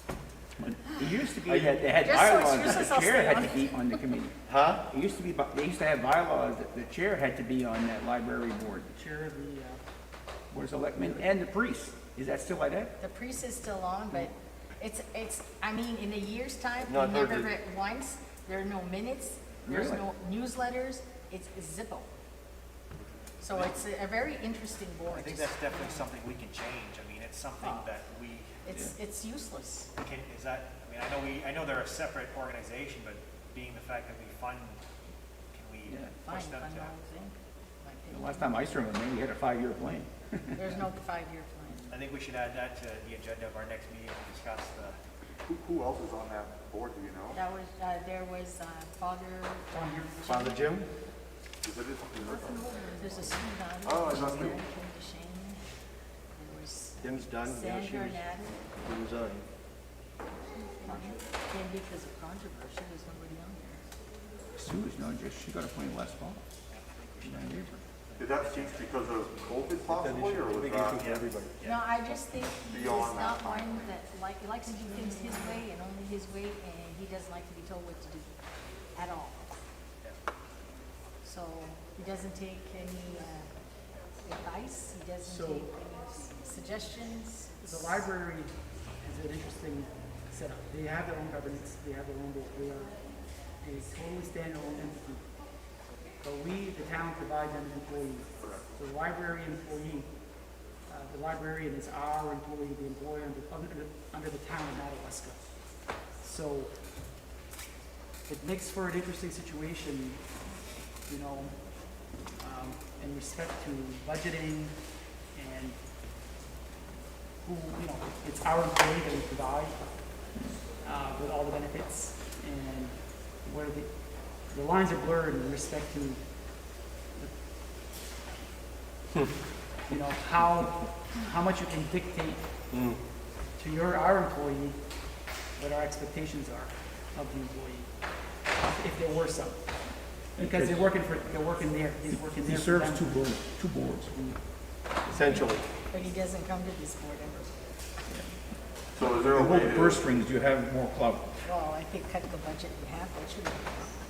It used to be that they had Just so it's bylaws that useless, the I'll chair stay had on to be on the committee. Huh? It used to be, by- they used to have bylaws that the chair had to be on that library board, the chair of the, uh, board of selectmen and the priest. Is that still like that? The priest is still on, but it's, it's, I mean, in a year's time, No, we I've heard never that- read once, there are no minutes, there's Really? no newsletters, it's Zippo. So it's a a very interesting I board. think that's definitely something we can change. I mean, it's something that we It's, it's useless. can, is that, I mean, I know we, I know they're a separate organization, but being the fact that we fund, can we Yeah. Fine, push fun them all to? thing, my The opinion. last time I served, maybe we had a five-year plan. There's no five-year plan. I think we should add that to the agenda of our next meeting to discuss the, Who, who else is on that board, do you know? That was, uh, there was, uh, Father. uh, Father Jim? Is it, is There's a student on. it. Oh, I must be- Mary came to Shane. There was uh, Jim's done, you know, she Sandra Natter. was, she was, uh, And because of controversy, there's nobody on there. Sue is not just, she got appointed last fall. She's not here. did that cease because of COVID possibly, or was that? everybody. No, I just think he's Beyond not that. one that like, he likes to do things his way and only his way, and he doesn't like to be told what to do at all. So he doesn't take any uh, advice, he doesn't So- take any suggestions. The library is an interesting setup. They have their own governance, they have their own board, they are a totally standalone entity. But we, the town, provide them employees. The library employee, uh, the librarian is our employee, the employer under, under, the- under the town of Madawaska. So it makes for an interesting situation, you know, um, in respect to budgeting and who, you know, it's our employee that we provide, uh, with all the benefits, and where the, the lines are blurred in respect to, the- you know, how, how much you can dictate to your, our employee, what our expectations are of the employee, if there were some. Because they're working for, they're working there, he's working He there for them. serves two boards, two boards. essentially. But he doesn't come to this board ever. So is there The a whole way purse to, strings, you have more clout. Well, I think cut the budget in half, that should